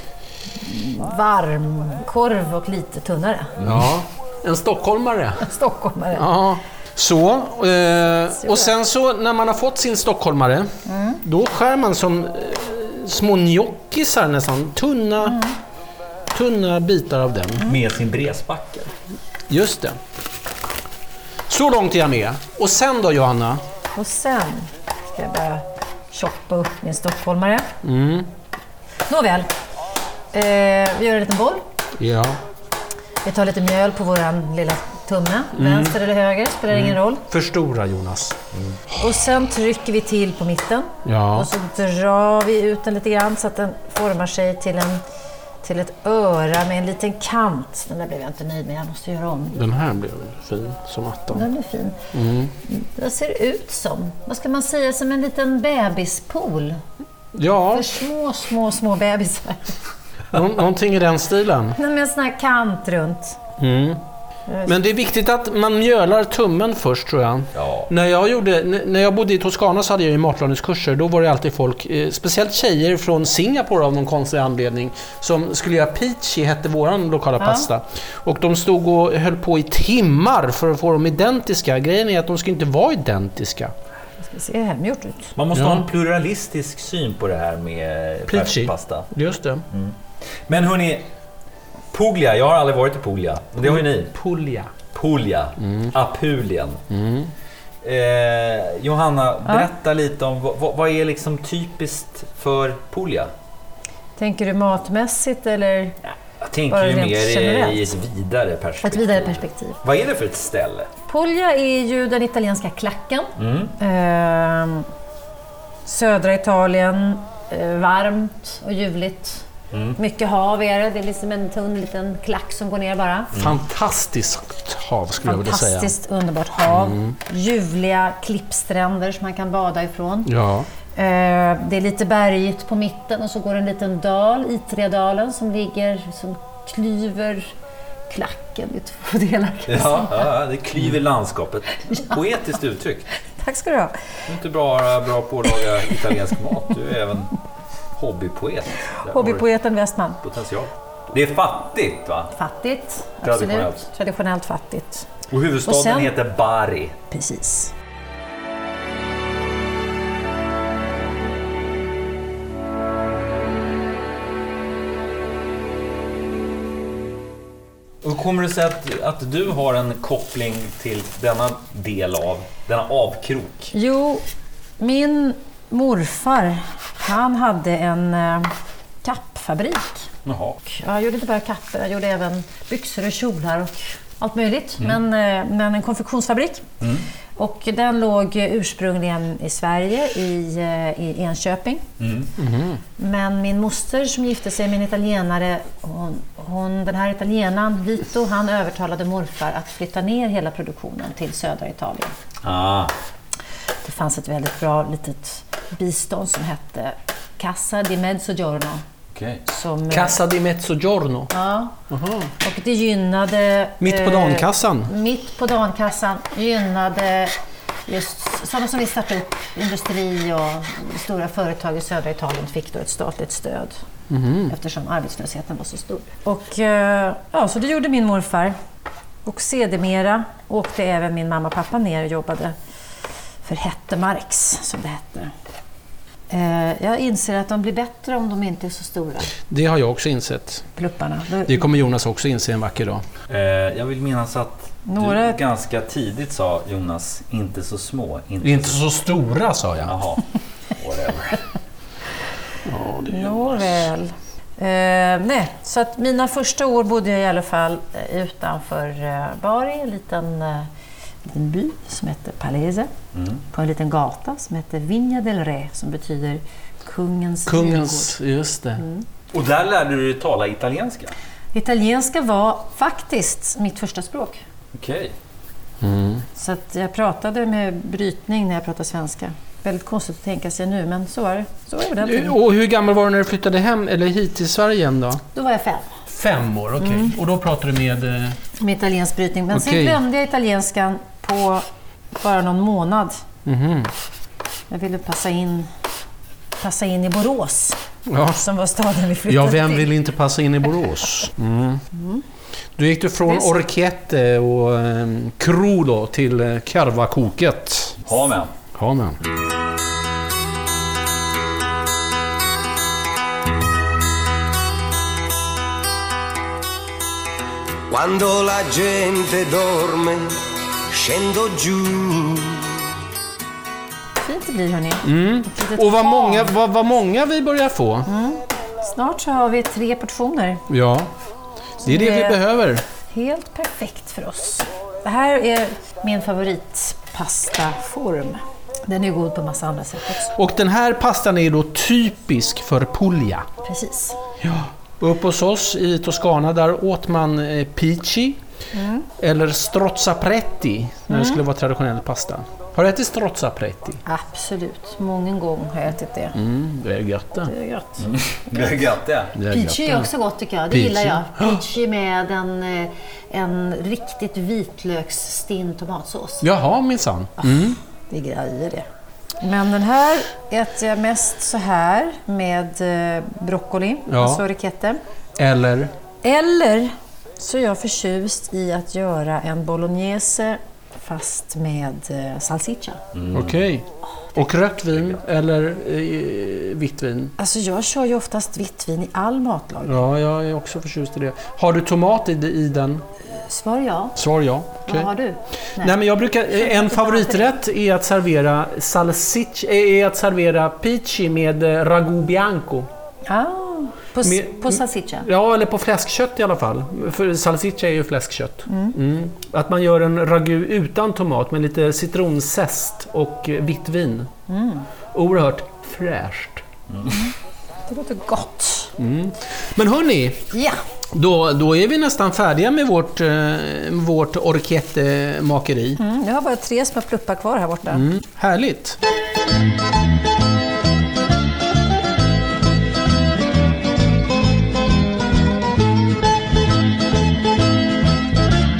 varm korv och lite tunnare. Ja. En stockholmare. Stockholmare. Ja. Så. Eh, och sen så när man har fått sin stockholmare, då skär man som eh, små gnocchisar nästan. Tunna, tunna bitar av den. Med sin bresbacke. Just det. Så långt är jag med. Och sen då Johanna? Och sen ska jag börja choppa upp min stockholmare. Nåväl, eh, vi gör en liten boll. Ja. Vi tar lite mjöl på vår lilla tumme, vänster eller höger, spelar ingen roll. Förstora Jonas. Och sen trycker vi till på mitten Ja. och så drar vi ut den lite grann så att den formar sig till, en, till ett öra med en liten kant. Den där blev jag inte nöjd med, jag måste göra om. Den här blev fin som attan. Den är fin. Den ser ut som, vad ska man säga, som en liten bebispool. Ja, För små, små, små bebisar. nå- någonting i den stilen. Nej, men en sån här kant runt. Men det är viktigt att man mjölar tummen först tror jag. Ja. När jag, gjorde, n- när jag bodde i Toscana så hade jag ju matlagningskurser. Då var det alltid folk, eh, speciellt tjejer från Singapore av någon konstig anledning, som skulle göra peachy, hette våran lokala pasta. Och de stod och höll på i timmar för att få dem identiska. Grejen är att de ska inte vara identiska. Det ser hemgjort ut. Man måste Ja. ha en pluralistisk syn på det här med Peachy. färskpasta. Just det. Men hörni, Puglia. Jag har aldrig varit i Puglia. Det har ju ni. Puglia. Puglia. Apulien. Eh, Johanna, berätta lite om vad, vad- vad är liksom typiskt för Puglia? Tänker du matmässigt eller Jag tänker Bara ju rent mer i, generellt. i ett vidare perspektiv. ett vidare perspektiv? Vad är det för ett ställe? Puglia är ju den italienska klacken. Mm. Ehm, södra Italien, eh, varmt och ljuvligt. Mm. Mycket hav är det. Det är liksom en tunn liten klack som går ner bara. Fantastiskt hav skulle Mm, jag vilja säga. Mm. Fantastiskt underbart hav. Ljuvliga klippstränder som man kan bada ifrån. Ja. Eh, Det är lite bergigt på mitten och så går en liten dal, Itredalen, som ligger som klyver klacken i två delar. kan jag Ja, säga. ja, det klyver landskapet. Poetiskt uttryckt. Tack ska du ha. Du är inte bara bra på att laga italiensk mat, du är även hobbypoet. Där har du Hobbypoeten Westman. Potential. Det är fattigt va? Fattigt, Traditionellt. absolut. Traditionellt fattigt. Och huvudstaden Och sen- heter Bari. Precis. Och kommer det sig att, att du har en koppling till denna del av, denna avkrok? Jo, min morfar, han hade en eh, kappfabrik. Jaha. Ja, Jag gjorde inte bara kappor, jag gjorde även byxor och kjolar och allt möjligt. Men, eh, men en konfektionsfabrik. Och den låg eh, ursprungligen i Sverige, i, eh, i Enköping. Men min moster som gifte sig med en italienare, hon, hon, den här italienaren Vito, han övertalade morfar att flytta ner hela produktionen till södra Italien. Ah, Det fanns ett väldigt bra litet bistånd som hette Casa di Mezzogiorno. okej. Som, eh, Casa di Mezzogiorno. Ja. Och det gynnade... Mitt på eh, dankassan. Mitt på dankassan gynnade just sådana som vill starta upp industri och stora företag i södra Italien fick då ett statligt stöd Mhm. eftersom arbetslösheten var så stor. Och, eh, ja, så det gjorde min morfar. Och sedermera åkte även min mamma och pappa ner och jobbade för Hettemarks, som det hette. Eh, Jag inser att de blir bättre om de inte är så stora, Det har jag också insett. plupparna. Det kommer Jonas också inse en vacker dag. Eh, jag vill minnas att Några- du ganska tidigt sa Jonas, inte så små. Inte, Inte så stora sa jag. Jaha. Whatever. Nåväl. Eh, nej, så att mina första år bodde jag i alla fall eh, utanför eh, Bari, en liten, eh, liten by som hette Palese. På en liten gata som hette Vigna del Re som betyder kungens, Kungens, just det. Och där lärde du dig tala italienska? trädgård. Italienska var faktiskt mitt första språk. Okej. Så att jag pratade med brytning när jag pratade svenska. Väldigt konstigt att tänka sig nu, men så var det. Så var det på den tiden. Och hur gammal var du när du flyttade hem, eller hit till Sverige igen då? Då var jag fem Fem år, okej. Och då pratade du med... eh, med italiensk brytning. Men sen Okej. glömde jag italienskan på bara någon månad. Mhm. Jag ville passa in, passa in i Borås, Ja. som var staden vi flyttade ja, vem till. vill inte passa in i Borås? Mm. Då gick du från Visst. Orchete och eh, Crudo till eh, Karvakoket. Ha med. Ja, men. Quando la gente dorme, scendo giù. Fint det blir, hörni. Ett litet Mm. Och vad barn. många, vad, vad många vi börjar få. Snart så har vi tre portioner. Ja. Det är det vi Det- behöver. Helt perfekt för oss. Det här är min favoritpastaform. Den är god på massa andra sätt också. Och den här pastan är då typisk för Puglia. Precis. Ja. Upp hos oss i Toscana där åt man eh, pici Mm. eller strozzapretti när det skulle vara traditionell pasta. Har du ätit strozzapretti? Absolut. Många gång har jag ätit det. Mm, det är gött det. Det är gott. Det är gött det. Det är Peachy gött är det. också gott tycker jag. Det Peachy. gillar jag. Peachy med en, eh, en riktigt vitlöksstinn tomatsås. Jaha minsann. Det är grejer det. Men den här äter jag mest så här med eh, broccoli, Ja. alltså rikette. Eller? Eller så är jag förtjust i att göra en bolognese fast med eh, salsiccia. Mm. Okej. Och rött vin eller eh, vitt vin? Alltså jag kör ju oftast vitt vin i all matlagning. Ja, jag är också förtjust i det. Har du tomat i, i den? Svar ja. Svar ja. Okej. Vad har du? Nej, men jag brukar, en favoriträtt är att servera salsic, är att servera pici med eh, ragu bianco. Ah, på, s- Med- på salsiccia? Ja, eller på fläskkött i alla fall. För salsiccia är ju fläskkött. Mm. Att man gör en ragu utan tomat med lite citronzest och eh, vitt vin. Mm. Oerhört fräscht. Det låter gott. Men hörni, Ja, då, då är vi nästan färdiga med vårt, eh, vårt orkettemakeri. mm, jag har bara tre små pluppar kvar här borta. Mm. Härligt!